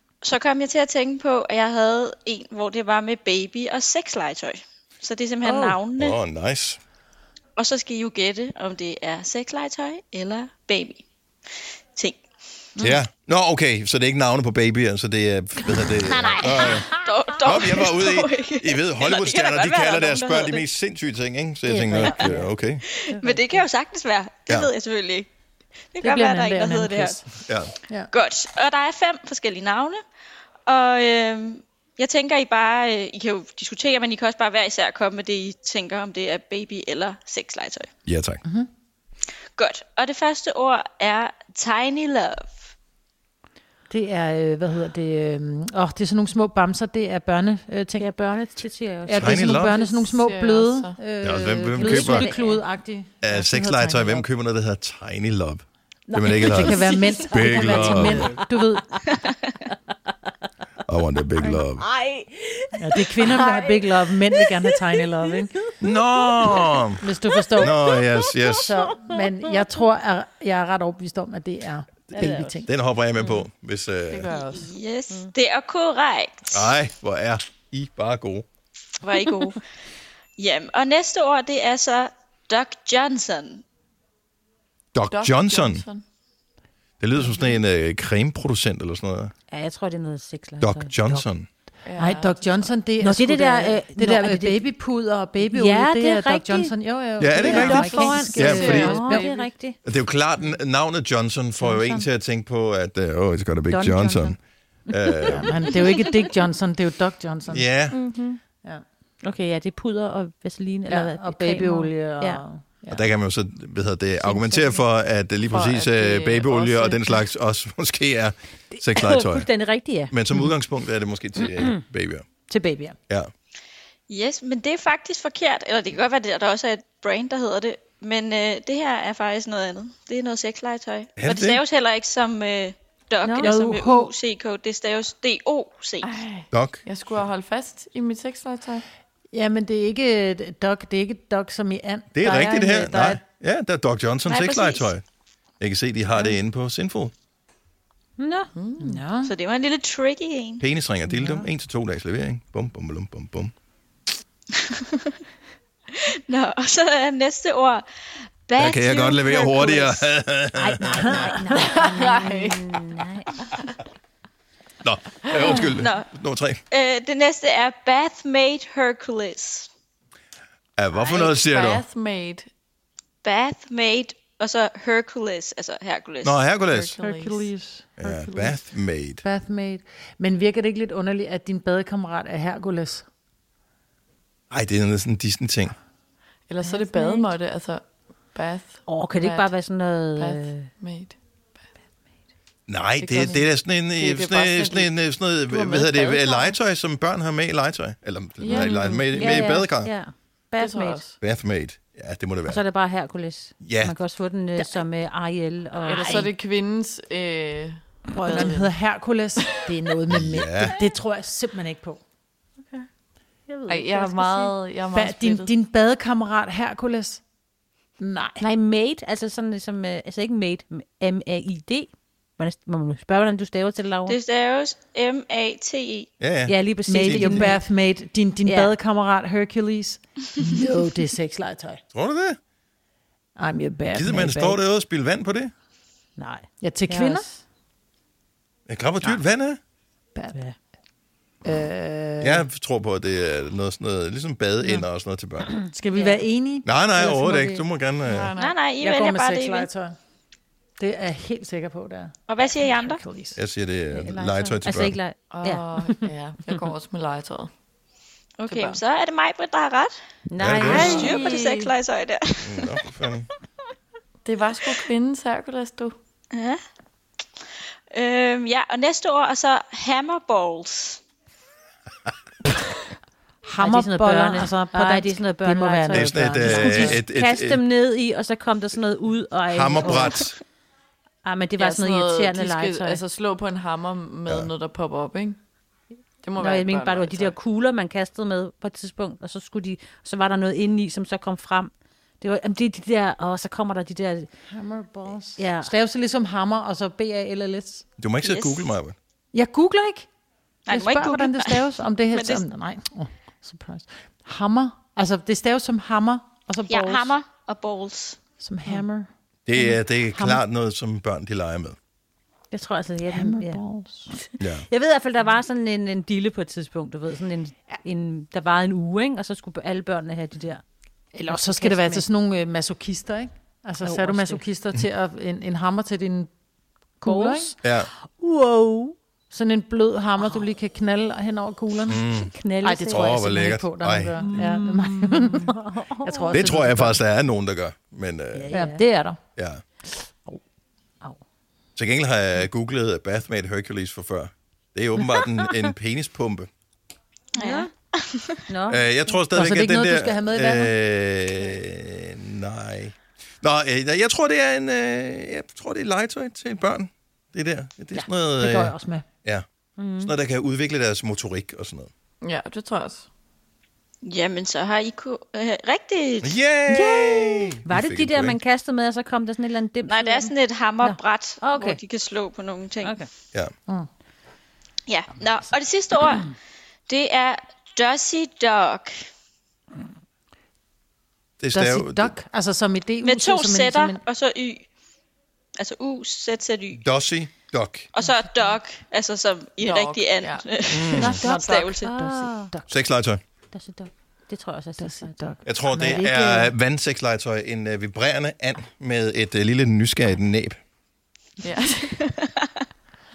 Så kom jeg til at tænke på, at jeg havde en, hvor det var med baby og sexlegetøj. Så det er simpelthen oh. navnene. Åh, oh, nice. Og så skal I jo gætte, om det er sexlegetøj eller baby. Ting. Ja. Nå, okay, så det er ikke navne på babyer, så det er... Hvad hedder det? Nej, nej. Nå, ja. Dog, Nå, dog, jeg var ude i, dog I ved, ikke. Hollywood-stjerner, Eller de det kan da kalder godt være, der er deres nogen, der børn de hedder mest sindssyge ting, ikke? Så jeg Det er tænker, ja, okay. det. Men det kan jo sagtens være. Det Ja. ja. ved jeg selvfølgelig ikke. Det Det kan godt bliver være, en der er anden ikke, der dag, hedder det her. anden Ja. Ja. Godt. Og der er fem forskellige navne. Og øhm, jeg tænker, I bare... Øh, I kan jo diskutere, men I kan også bare hver især komme med det, I tænker, om det er baby eller sexlegetøj. Ja, tak. Godt. Og det første ord er tiny love. Det er, øh, hvad hedder det, øh, åh, det er sådan nogle små bamser, det er børne, øh, ting. Ja, børne, det siger jeg også. Ja, det er sådan nogle Love. børne, sådan nogle små Det siger jeg bløde, øh, Ja, og hvem- hvem bløde køber- sutteklude-agtige. Uh, sexlegetøj, hvem køber noget, der hedder Tiny Love? Vil man ikke det have? kan være mænd. Big det kan være til love. mænd, du ved. I want a big love. Ja, det er kvinder, der har big love, mænd vil gerne have tiny love, ikke? Nå! Hvis du forstår. Nå, yes, yes. Så, men jeg tror, at jeg er ret overbevist om, at det er baby ting. Den hopper jeg med på, hvis... Øh... Yes, mm. det er korrekt. Ej, hvor er I bare gode. Var I gode. Jamen, og næste ord, det er så Doc Johnson. Doc, Johnson. Det lyder som sådan en øh, cremeproducent eller sådan noget. Ja, jeg tror, det er noget sexlegetøj. Doc Johnson. Nej, Doc Johnson, det er Nå, det er sgu det der, øh, det nå, der er med det det- babypuder og babyolie, Ja, det er Doc rigtigt. Johnson. Jo, jo. Ja, er det ikke rigtigt? Ja, Ja, fordi- Nå, det er rigtigt. Det er jo klart, at navnet Johnson får jo en til at tænke på, at øh, oh, it's got a big Don Johnson. Øh, Men det er jo ikke Dick Johnson, det er jo Doc Johnson. Ja, Okay, ja, det er puder og vaseline, eller hvad? Ja, og babyolie og... Ja. og der kan man jo så hvad hedder det, argumentere for, at øh, lige For, præcis at det øh, babyolie også- og den slags også måske er Det er sexlegetøj. fuldstændig rigtigt, ja. Men som udgangspunkt er det måske til øh, babyer. Til babyer. Ja. Yes, men det er faktisk forkert. Eller det kan godt være, det er- der også er et brand, der hedder det. Men øh, det her er faktisk noget andet. Det er noget sexlegetøj. det Og det det? staves heller ikke som øh, Doc, Nå. no. eller som J-O-H. U-C-K. Det staves D-O-C. Doc. Jeg skulle have holdt fast i mit sexlegetøj. Ja, men det er ikke øh, Doc, det er ikke Doc som i and. Det er Der rigtigt en, det her. øh, Der er, Nej. Ja, der er Doc Johnson Nej, præcis. sexlegetøj. Jeg kan se, de har det inde på Sinful. Nå, ja. Så det var en lille tricky en. Penisring og dildo. En til to dages levering. Bum, bum, bum, bum, bum. Nå, og så er næste ord. Bad Der kan jeg godt levere hurtigere. nej, nej, nej, nej, nej, nej. Nå, øh, undskyld. Nå. Nummer tre. øh, det næste er Bathmate Hercules. Ja, hvorfor noget siger du? Bathmate. Bathmate, og så Hercules, altså Hercules. Nå, Hercules. Hercules. Hercules. Ja, Bathmaid. Bathmate. Men virker det ikke lidt underligt, at din badekammerat er Hercules? Ej, det er noget sådan en Disney-ting. Eller så er det bademåtte, altså bath. Åh, oh, kan det ikke bare være sådan noget... øh, Øh. Bath, mate. Nej, det, gør det, vi det er ikke. sådan en, Det- det det, er sådan, bare en, sådan, en, øh, sådan noget, Du har hvad med hedder det, badekar. legetøj, som børn har med i legetøj. Eller Ja. yeah. med, med, Ja, i ja, badekar. Ja, Bathmate. Bathmate. Ja, det må det Og så er være. det bare Hercules. Ja. Man kan også få den øh, som øh, Ariel. Og... Eller så er det kvindens... Øh, Prøv, den hedder Hercules. Det er noget med mænd. Ja. Det, det tror jeg simpelthen ikke på. Ej, jeg er meget, jeg er meget Ba- din, splittet. din badekammerat Hercules. Nej. Nej, mate, altså sådan ligesom, øh, altså ikke mate, M-A-I-D. Hvordan- Må man spørge, hvordan du staver til det, Laura? Det staves M-A-T-E. Ja, lige præcis. Mate, Det your er- bathmate, din, din Ja. badekammerat Hercules. No, det er sexlegetøj. Tror du det? I'm your bathmate. Gider man står derude og spille vand på det? Nej. Ja, til Jeg kvinder? Jeg klar, hvor dyrt vand er? Ja. Øh, Jeg tror på, at det er noget sådan noget, ligesom badeender og sådan noget til børn. Skal vi ja. være enige? Nej, nej, Ellers må overhovedet vi- ikke. Du må gerne... øh, Nej, nej, I jeg vælger går med bare det, I vil. sexlegetøj. Det er jeg helt sikker på, det er. Og hvad siger I andre? Jeg siger, det er legetøj til Altså børn. ikke lege- ja. Åh, ja, jeg går også med legetøjet. Okay, men så er det mig, Britt, der har ret. Nej. jeg har styr på det sexlegetøj der. Nå, for fanden. Det var sgu kvindens Hercules, du. Ja. Øhm, ja, og næste år er så Hammerballs. Hammerboller, altså på Ej, dansk. det er sådan noget Det må være børneleg. Det er sådan et, øh, et, et, et, Kast et, dem ned i, og så kom der sådan noget ud. Og hammerbræt. Ej, Ah, men det var sådan noget irriterende de skal, legetøj. Altså slå på en hammer med ja. noget, der popper op, ikke? Det må Nå, være jeg et mente bare, det var de der kugler, man kastede med på et tidspunkt, og så, skulle de, så var der noget indeni, som så kom frem. Det var, jamen, det er de der, og så kommer der de der... Hammerballs. Ja. Staves det ligesom hammer, og så B-A-L-L-S. Du må ikke sidde og Yes. google mig, vel? Jeg googler ikke. Nej, jeg du må ikke spørger, hvordan google. det staves, om det her... Men det- Det... Nej, oh, surprise. Hammer. Altså, det staves som hammer, og så balls. Ja, hammer og balls. Som hammer. Det er, det er klart noget, som børn de leger med. Jeg tror altså, jeg, ja. Ja. jeg ved i hvert fald, der var sådan en, en dille på et tidspunkt, du ved, sådan en, en, der var en uge, ikke? og så skulle alle børnene have de der. Altså, Eller også så skal det være til sådan nogle øh, masochister, ikke? Altså, Jo, så er du også det. masochister til at, en, en hammer til din kugler, Balls. ikke? Ja. Wow. Sådan en blød hammer, du lige kan knalde hen over kuglerne. Mm. Knalde Ej, det tror Åh, jeg hvor simpelthen ikke lækkert. på, der er Ej. nogen, der gør. Ja, det er Mm. mig. jeg tror også, Det tror jeg faktisk, der er nogen, der gør. Men, øh, Ja, det er der. ja. Til gengæld har jeg googlet Bathmate Hercules for før. Det er åbenbart en, en penispumpe. Ja. Nå. Øh, jeg tror Nå, så det stadigvæk, er at den ikke noget, der... du skal have med i øh, nej. Nå, øh, jeg tror, det er en... Øh, jeg tror, det er legetøj til børn. Det der. Det er sådan noget... det går jeg øh, også Mhm. med. Ja. Mm. Sådan noget, der kan udvikle deres motorik og sådan noget. Ja, det tror jeg også. Jamen, så har I kunne... Øh, rigtigt! Yay! Yay! Var det de der, man kastede med, og så kom der sådan et eller andet dims? Nej, det er sådan et hammerbræt, Nå. okay. Okay. hvor de kan slå på nogle ting. Okay. Ja. Ja, Nå, og det sidste ord, det er Dusty Dog. Det Der stav, siger duck, altså som i det. Med to sætter, og så Y. Altså U, Z, Z, Y. Dossi Duck. Og så dog, altså som i dog, Dog, rigtig and. ja. Ja. Mm. Nå, dog. Stavelse. Ah. Sexlegetøj. Der er så dog. Det tror jeg også, er så dog. Jeg tror, Men er det det ikke, er øh, vandsexlegetøj. En øh, vibrerende and med et øh, lille nysgerrigt næb. Ja.